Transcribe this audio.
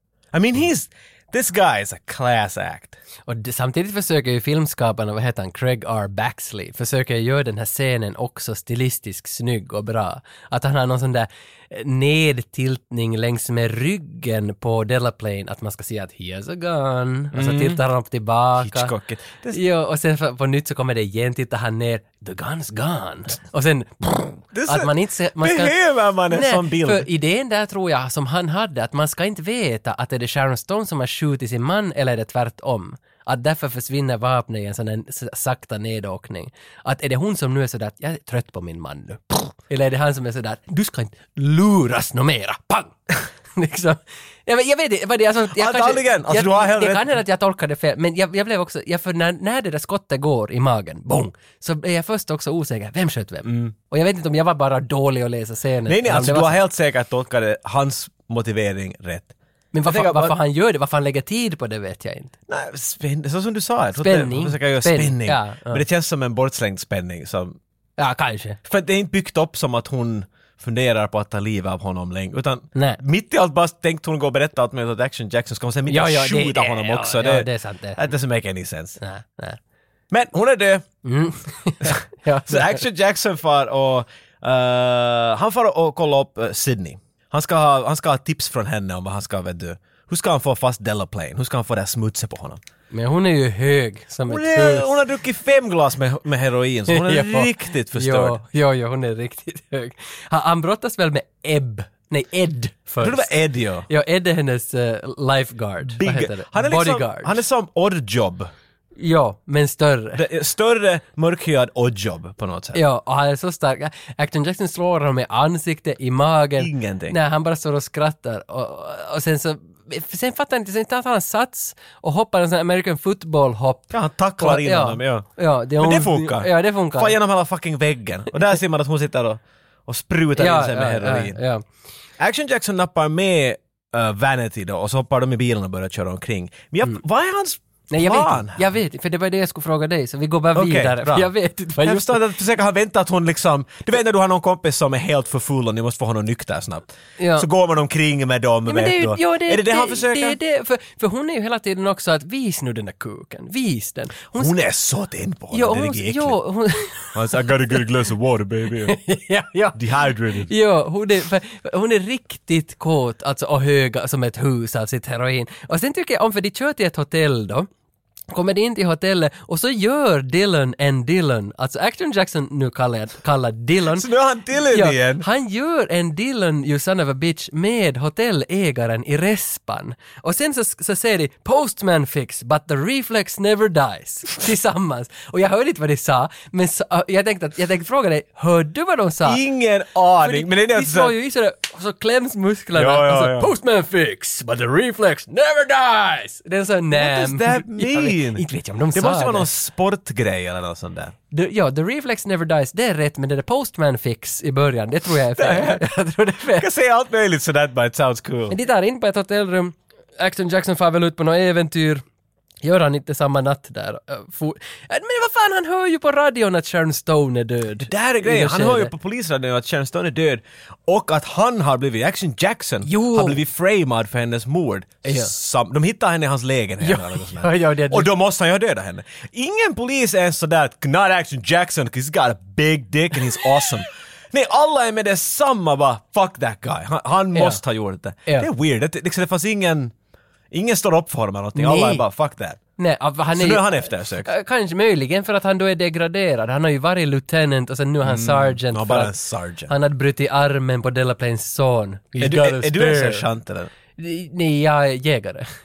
I mean he's... This guy is a class act. Och det, samtidigt försöker ju filmskaparna, vad heter han, Craig R. Baxley, försöker göra den här scenen också stilistiskt snygg och bra. Att han har någon sån där eh, nedtiltning längs med ryggen på Delaplane, att man ska se att he has a gun, och så Mm. tittar han upp tillbaka. Hitchcockigt. Det- Jo, och sen för- på nytt så kommer det igen, tittar han ner, the gun's gone. Och sen, Det att ser- man inte ser, man ska, Behöver man en sån bild? För Alltså, idén där tror jag som han hade, att man ska inte veta att är det Sharon Stone som har skjutit sin man eller är det tvärtom. Att därför försvinner vapnet i en sån här s- sakta nedåkning. Att är det hon som nu är sådär att jag är trött på min man nu. Eller är det han som är sådär att du ska inte luras nå mera. Pang! liksom. Jag vet, jag vet inte, vad det är som... Jag Antagligen. Alltså, du har helt det rätt. kan hända att jag tolkade det fel, men jag, jag blev också, jag, för när, när det där skottet går i magen, bong, så blev jag först också osäker, vem sköt vem? Och jag vet inte om jag var bara dålig att läsa scenen. Mm. Nej, nej, eller om alltså det du var har så- helt säkert tolkat det- hans motivering rätt. Men varför, tänker att man- varför han gör det, varför han lägger tid på det vet jag inte. Nej, spänn, så som du sa, jag tror att Spänning. det försöker göra Spänning, spänning. ja, ja. Men det känns som en bortslängd spänning som Ja, kanske. För att det är inte byggt upp som att hon funderar på att ta livet av honom längre. Utan Nej. mitt i allt bara tänkte hon gå och berätta allt möjligt åt Action Jackson. Ska hon sen mitt i Ja, ja, det- allt skjuta det- honom ja, också? ja, det är sant, det är That doesn't make any sense. Nej, nej. Men hon är död. Mm. ja, Så Action Jackson far och... eh, han far och kollar upp eh, Sydney. Han ska, ha, han ska ha tips från henne om vad han ska, vet du. Hur ska han få fast Delaplane? Hur ska han få det här smutsen på honom? Men hon är ju hög som Hon, ett är, hus. hon har druckit fem glas med, med heroin, så hon är Ja. riktigt förstörd. Jo, jo, jo, hon är riktigt hög. Han, han brottas väl med Ebb, nej Ed Jag först. tror det var Ed, ja. Ja, Ed är hennes eh, lifeguard. Vad heter det? han är liksom, Bodyguard. Han är som Oddjob. Ja, men större. Det är Större, mörkhyad Oddjob på något sätt. Ja, och han är så stark. Acton Jackson slår honom i ansiktet, i magen. Ingenting. Nej, han bara står och skrattar. Och, och sen så... Sen fattar jag inte, sen tar han sats och hoppar en sån här American football-hopp. Ja, han tacklar in honom, ja. ja det, Men det hon- funkar. Ja, det funkar. Fan genom hela fucking väggen. Och där ser man att hon sitter och, och sprutar in ja, sig ja, med heroin. Ja, ja. Action Jackson nappar med eh, Vanity då och så hoppar de i bilen och börjar köra omkring. Men jag, vad är hans plan? Mm. Nej, jag vet, inte. jag vet inte, för det var det jag skulle fråga dig, så vi går bara Okej, vidare. bra. Jag vet inte vad Jag just... förstår att försöker han vänta att hon liksom, du vet när du har någon kompis som är helt för full och ni måste få honom nykter snabbt. Ja. Så går man omkring med dem, Ja, men vet det är, ju- du. ja, det, är det det, han Det, försöker? är det, för, för hon är ju hela tiden också att vis nu den där kuken, vis den. Hon är så tänd på honom, ja, det är hon, riktigt äckligt. ja, hon, Han sa I gotta get a glass of water baby. ja, ja. Dehydrated. Ja, hon är, för- för hon är riktigt kåt alltså, och hög som ett hus av sitt heroin. Och sen tycker jag om, för de kör till ett hotell då, kommer de in till hotellet och så gör Dylan en Dylan, alltså Action Jackson nu kallar, jag, kallar Dylan. Så nu har han till henne igen. Han gör en Dylan you son of a bitch med hotellägaren i respan. Och sen så, så säger de “Postman fix, but the reflex never dies” tillsammans. Och jag hörde inte vad de sa, men så, jag, tänkte att, jag tänkte fråga dig, hörde du vad de sa? Ingen För aning. Men det är de det slår så ju i sig det, och så kläms musklerna Ja, ja, och så ja. “Postman fix, but the reflex never dies”. Det är så nej. What does that Jag mean? vet, inte vet jag om de det sa måste vara det. någon sportgrej eller något sånt där. The, ja, the reflex never dies, det är rätt, men det där Postman fix i början, det tror jag är fel. jag tror det är fel. Jag kan säga allt möjligt sådär but it sounds cool. Men de tar in på ett hotellrum, Action Jackson far väl ut på något äventyr, gör han inte samma natt där? Äh, for- Äh, Men vad fan, han hör ju på radion att Sharon Stone är död. Det här är grejen, Jag han ser hör ju det. på polisradion att Sharon Stone är död och att han har blivit, Action Jackson, Jo. har blivit framad för hennes mord. Ja. Sam, de hittar henne i hans lägenhet Ja, eller något sånt ja, där. ja, det- Och då måste han ju ha dödat henne. Ingen polis är ens sådär “Not Action Jackson, 'cause he's got a big dick and he's awesome”. Nej, alla är med detsamma bara “Fuck that guy”. Han, han Ja. måste ha gjort det. Ja. Det är weird, det, liksom, det fanns ingen... Ingen står upp för honom eller någonting, alla Nej. är bara “Fuck that”. Nej, av- han Så är nu ju- är han eftersökt. Äh, Kanske möjligen för att han då är degraderad. Han har ju varit lieutenant och sen nu är han sergeant. Mm. Ja, för bara att en sergeant. Han hade brutit armen på Delaplanes son. Är du, är, är du en sergeant eller? Nej, jag är jägare.